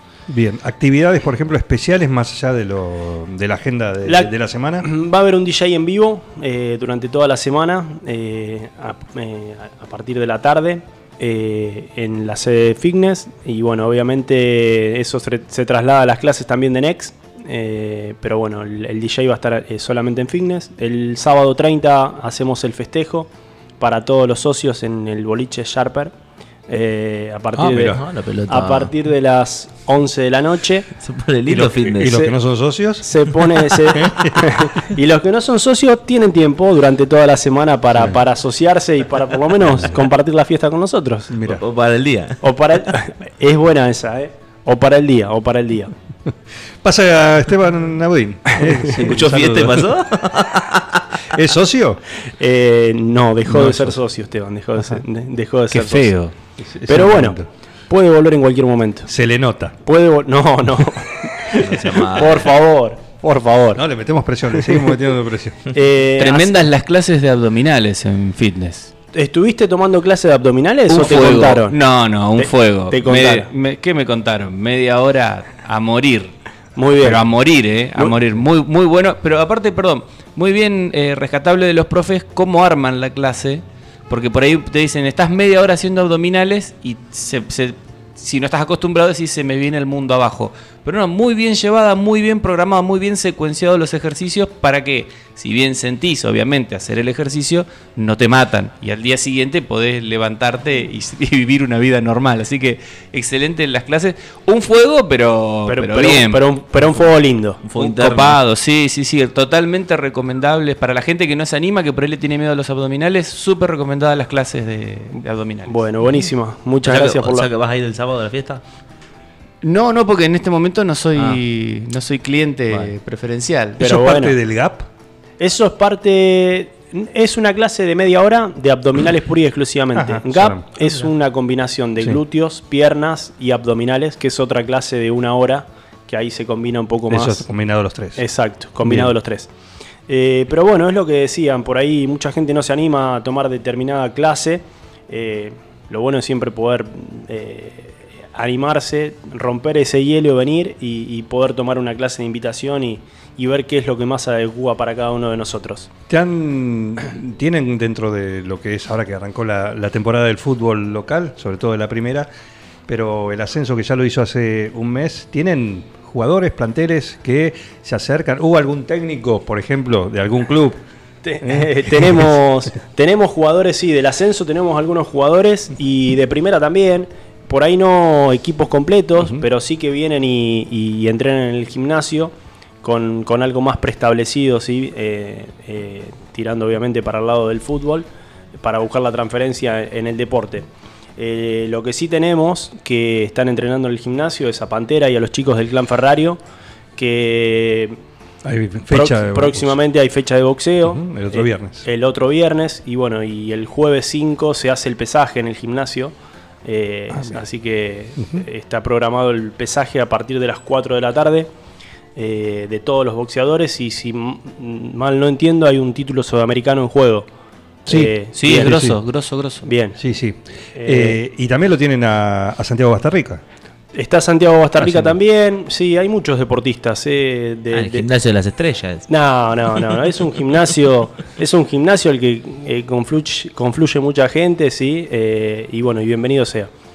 Bien, actividades, por ejemplo, especiales más allá de, lo, de la agenda de La- de la semana. Va a haber un DJ en vivo eh, durante toda la semana, eh, a, eh, a partir de la tarde, eh, en la sede de Fitness. Y bueno, obviamente eso se, se traslada a las clases también de Next. eh, pero bueno, el, el DJ va a estar eh, solamente en Fitness. El sábado 30 hacemos el festejo para todos los socios en el boliche Sharper. eh, a, partir de, mirá. Ah, la pelota. a partir de las 11 de la noche. Se pone ¿Y lindo los, fitness. y los Sí. que no son socios? se pone se- y los que no son socios tienen tiempo durante toda la semana para, para asociarse y para por lo menos compartir la fiesta con nosotros Mira. O para el día. o para el- es buena esa eh o para el día o para el día Pasa a Esteban Naudín. ¿Escuchó fiesta y pasó? ¿Es socio? Eh, no dejó de ser socio Esteban dejó de ser, de- dejó de Qué ser socio. feo. pero bueno puede volver en cualquier momento Se le nota. puede vol- no no No sea malo. por favor por favor No, le metemos presión, le seguimos metiendo presión. Eh, Tremendas las clases de abdominales en fitness. ¿Estuviste tomando clase de abdominales o te fuego. contaron? No, no, un Te- fuego. te Me- contaron. me- ¿Qué me contaron? Media hora a morir. Muy bien. Pero a morir, ¿eh? A Muy- morir. Muy, muy bueno. Pero aparte, perdón, muy bien eh, rescatable de los profes cómo arman la clase. Porque por ahí te dicen, estás media hora haciendo abdominales y se- se- si no estás acostumbrado decís, se me viene el mundo abajo. Pero no, muy bien llevada, muy bien programada, muy bien secuenciados los ejercicios para que, si bien sentís, obviamente, hacer el ejercicio, no te matan. Y al día siguiente podés levantarte y, y vivir una vida normal. Así que, excelente las clases. Un fuego, pero, pero, pero, pero- bien. pero un, pero un fuego lindo Fue Un interno. copado, sí, sí, sí, totalmente recomendable. Para la gente que no se anima, que por ahí le tiene miedo a los abdominales, súper recomendadas las clases de, de abdominales. Bueno, buenísima. O sea Muchas que- gracias por o la. sea que vas a ir el sábado a la fiesta. No, no, porque en este momento no Ah. soy, no soy cliente preferencial. Pero ¿Eso es bueno. parte del gap? Eso es parte. Es una clase de media hora de abdominales pura y exclusivamente. Ajá, GAP solamente. es una combinación de Sí. glúteos, piernas y abdominales, que es otra clase de una hora, que ahí se combina un poco más. Eso es combinado los tres. Exacto, combinado Bien. los tres. Eh, pero bueno, es lo que decían, por ahí mucha gente no se anima a tomar determinada clase. Eh, lo bueno es siempre poder eh, animarse, romper ese hielo, venir y, y poder tomar una clase de invitación y, y ver qué es lo que más se adecua para cada uno de nosotros. ¿Te han- tienen dentro de lo que es ahora que arrancó la, la temporada del fútbol local, sobre todo de la primera, pero el ascenso que ya lo hizo hace un mes, ¿tienen jugadores, planteles que se acercan? ¿Hubo algún técnico, por ejemplo, de algún club? Te- eh, tenemos, tenemos jugadores, sí, del ascenso tenemos algunos jugadores y de primera también. Por ahí no equipos completos, pero sí que vienen y, y entrenan en el gimnasio con, con algo más preestablecido, sí, eh, eh, tirando obviamente para el lado del fútbol, para buscar la transferencia en el deporte. Eh, lo que sí tenemos que están entrenando en el gimnasio es a Pantera y a los chicos del Clan Ferrario, que Hay fecha pues. Prox- de- próximamente hay fecha de boxeo. Ujú, el otro Eh, viernes. El otro viernes. Y bueno, y el jueves 5 se hace el pesaje en el gimnasio. Eh, Ah, así que eh, está programado el pesaje a partir de las 4 de la tarde eh, de todos los boxeadores. Y si m- m- mal no entiendo, hay un título sudamericano en juego. Sí, Eh, Sí, bien, es grosso, grosso, grosso. Bien. Sí, sí. Eh, Eh, y también lo tienen a, a Santiago Bastarrica. Está Santiago Bastarrica Ah, sí. también. Sí, hay muchos deportistas. eh, de- Ah, el de- gimnasio de las estrellas. No, no, no, no, es un gimnasio, es un gimnasio el que eh, confluye, confluye mucha gente, sí, eh, y bueno, y bienvenido sea.